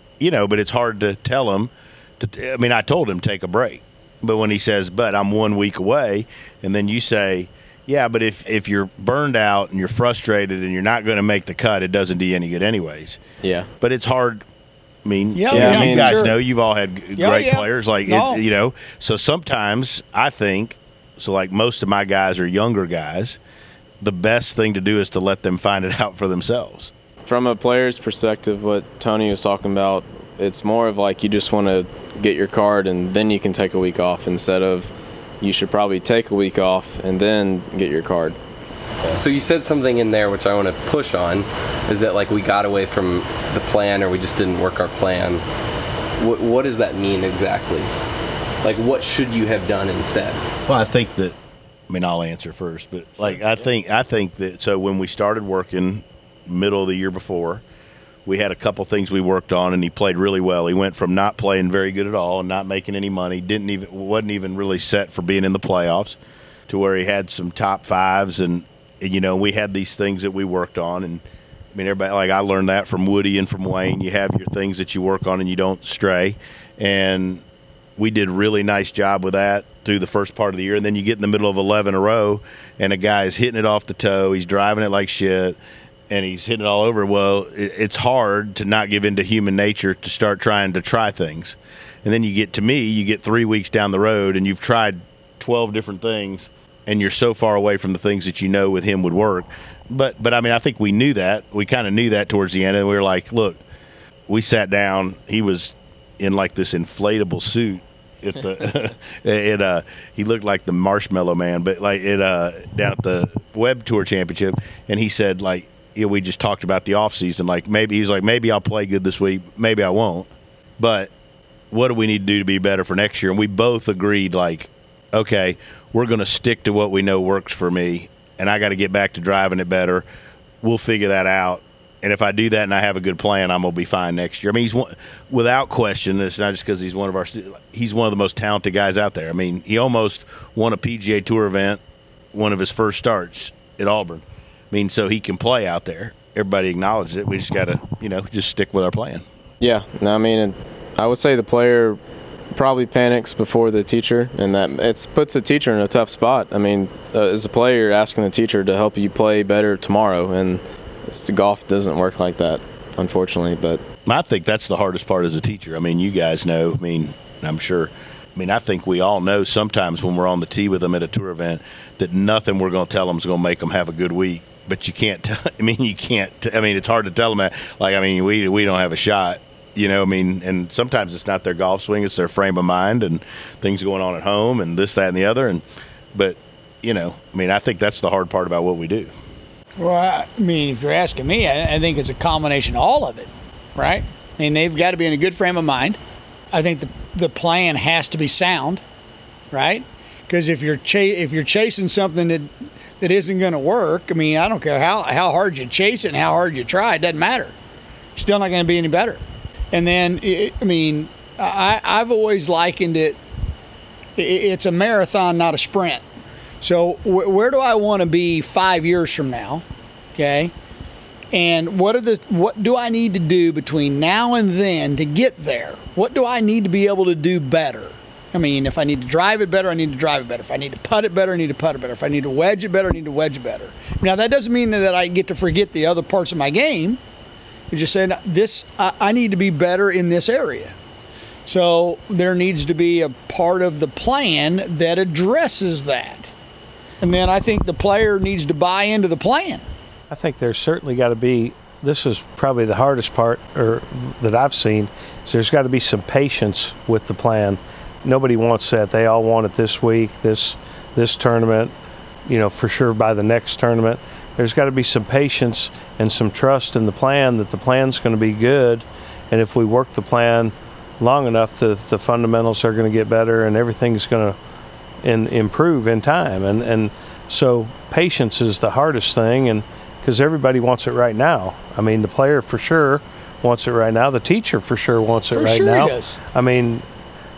you know, but it's hard to tell him. To, I mean, I told him take a break, but when he says, "But I'm one week away," and then you say. Yeah, but if, if you're burned out and you're frustrated and you're not going to make the cut, it doesn't do you any good anyways. Yeah. But it's hard. I mean, Yeah, Yeah, I you guys sure. know you've all had g- Yeah, great yeah. players. Like No. it, you know, so sometimes I think so. Like most of my guys are younger guys. The best thing to do is to let them find it out for themselves. From a player's perspective, what Tony was talking about, it's more of like you just want to get your card and then you can take a week off instead of you should probably take a week off and then get your card. So you said something in there which I want to push on, is that like we got away from the plan or we just didn't work our plan. What, what does that mean exactly? Like what should you have done instead? Well, I think that. I mean, I'll answer first, but like I think I think that. So when we started working, middle of the year before, we had a couple things we worked on, and he played really well. He went from not playing very good at all and not making any money, didn't even wasn't even really set for being in the playoffs, to where he had some top fives, and you know we had these things that we worked on, and I mean everybody like I learned that from Woody and from Wayne. You have your things that you work on, and you don't stray, and we did a really nice job with that through the first part of the year. And then you get in the middle of 11 in a row, and a guy is hitting it off the toe. He's driving it like shit, and he's hitting it all over. Well, it, it's hard to not give into human nature to start trying to try things. And then you get to me, you get three weeks down the road, and you've tried 12 different things, and you're so far away from the things that you know with him would work. But, but I mean, I think we knew that. We kind of knew that towards the end, and we were like, look, we sat down. He was in like this inflatable suit. At the it uh he looked like the marshmallow man, but like it uh down at the web tour championship, and he said like you know, we just talked about the off season. Like maybe he's like maybe I'll play good this week, maybe I won't, but what do we need to do to be better for next year? And we both agreed like okay, we're going to stick to what we know works for me, and I got to get back to driving it better. We'll figure that out. And if I do that and I have a good plan, I'm gonna be fine next year. I mean, he's one, without question. It's not just because he's one of our. He's one of the most talented guys out there. I mean, he almost won a PGA Tour event, one of his first starts at Auburn. I mean, so he can play out there. Everybody acknowledges it. We just got to, you know, just stick with our plan. Yeah, no, I mean, I would say the player probably panics before the teacher, and that it puts the teacher in a tough spot. I mean, uh, as a player, you're asking the teacher to help you play better tomorrow, and the golf doesn't work like that, unfortunately. But I think that's the hardest part as a teacher. I mean, you guys know. I mean, I'm sure. I mean, I think we all know sometimes when we're on the tee with them at a tour event that nothing we're going to tell them is going to make them have a good week. But you can't. T- I mean, you can't. T- I mean, it's hard to tell them that. Like, I mean, we we don't have a shot. You know, I mean, and sometimes it's not their golf swing; it's their frame of mind and things going on at home and this, that, and the other. And but you know, I mean, I think that's the hard part about what we do. Well, I mean, if you're asking me, I, I think it's a combination of all of it, right? I mean, they've got to be in a good frame of mind. I think the the plan has to be sound, right? Because if you're cha- if you're chasing something that that isn't going to work, I mean, I don't care how how hard you chase it and how hard you try, it doesn't matter. Still not going to be any better. And then, it, I mean, I I've always likened it. i- It's a marathon, not a sprint. So wh- where do I want to be five years from now? Okay, and what are the what do I need to do between now and then to get there? What do I need to be able to do better? I mean, if I need to drive it better, I need to drive it better. If I need to putt it better, I need to putt it better. If I need to wedge it better, I need to wedge it better. Now that doesn't mean that I get to forget the other parts of my game. You're just saying this. I, I need to be better in this area. So there needs to be a part of the plan that addresses that. and then I think the player needs to buy into the plan. I think there's certainly got to be. This is probably the hardest part, or that I've seen. There's got to be some patience with the plan. Nobody wants that. They all want it this week, this this tournament. You know, for sure by the next tournament. There's got to be some patience and some trust in the plan that the plan's going to be good, and if we work the plan long enough, the the fundamentals are going to get better, and everything's going to and improve in time. And and so patience is the hardest thing, and because everybody wants it right now. I mean, the player for sure wants it right now. The teacher for sure wants it For right sure he now. does. I mean,